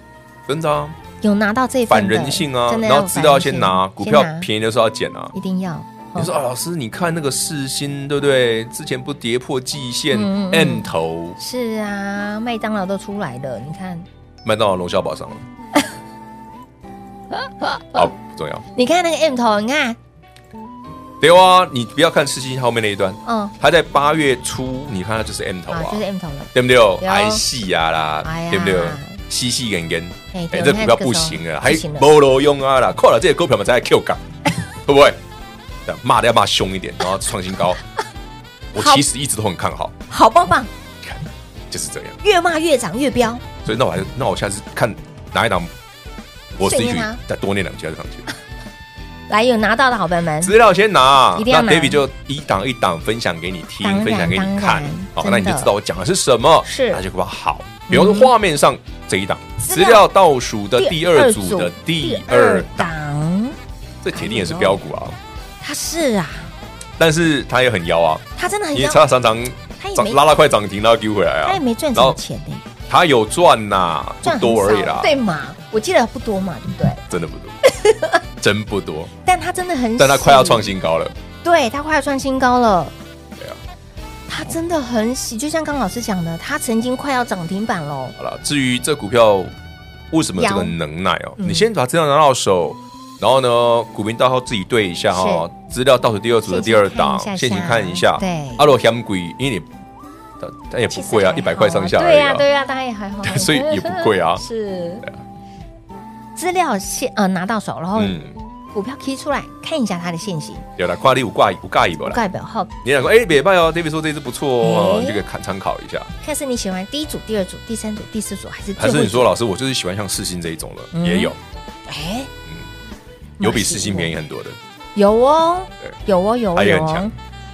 真的啊，有拿到这份的反人性啊。真的然要后资料要反人先性拿，股票先拿便宜的时候要减啊。一定要。你说哦啊，老师，你看那个世新，对不对？之前不跌破季线嗯嗯嗯，M 头是啊，麦当劳都出来了，你看，麦当劳龙小 宝上了。好，不重要。你看那个 M 头，你看，对啊，你不要看世新后面那一段，嗯，它在八月初，你看它就是 M 头啊啊，，就是 M 头了。对不对？癌细啊哎啦呀，对不对？细细根根，哎对哎，你这股看票这个不时候行了，不还行了没路用啊啦，扣了这些股票嘛，才 Q 港，会不会？这样骂的要骂凶一点，然后创新高。我其实一直都很看好，好棒棒，看就是这样。越骂越涨越飙，所以那我还那我下次看哪一档，我自己谁去念啊再多念两句再上去。来有拿到的好朋友们，资料先拿， 一定要那拿 David 就一档一档分享给你听当然，分享给你当然看，好，真的那你就知道我讲的是什么，是嗯那就比较好。比方说画面上这一档资料倒数的第二组的第二档，档，这铁定也是哎标股啊，它是啊，但是它也很妖啊，它真的很因为高，它常常它也涨没拉拉快涨停，然后丢回来它也啊，没赚什然么后钱呢，它有赚呐，不赚很多而已少啦，对嘛？我记得不多嘛，对不对？真的不多， 真不多，但它真的很，但它快要创，新高了，对，它快要创新高了。对啊。它真的很喜，就像刚老师讲的，它曾经快要涨停板喽。好了，至于这股票为什么有这个能耐哦，嗯你先把资料拿到手，然后呢，股民到时候自己对一下哈、哦，资料倒数第二组的第二档，现现行行看看一一下下。对阿罗嫌贵，因为你但但也不贵啊，一其实还百好块上下而对已呀、啊，，对呀、当然也还好 所以也不贵啊 是。资料现呃拿到手，然后嗯，股票 key 出来看一下它的现形，有了，挂历有挂有挂一不啦？代表后你两个哎，别拜哦，David 说这只不错哦，哎你这个看参考一下。看是你喜欢第一组、第二组、第三组、第四组，还是还最是后一你组？说老师，我就是喜欢像世新这一种了，嗯也有哎，嗯有比世新便宜很多的，有哦对，有哦，有哦，它也有很强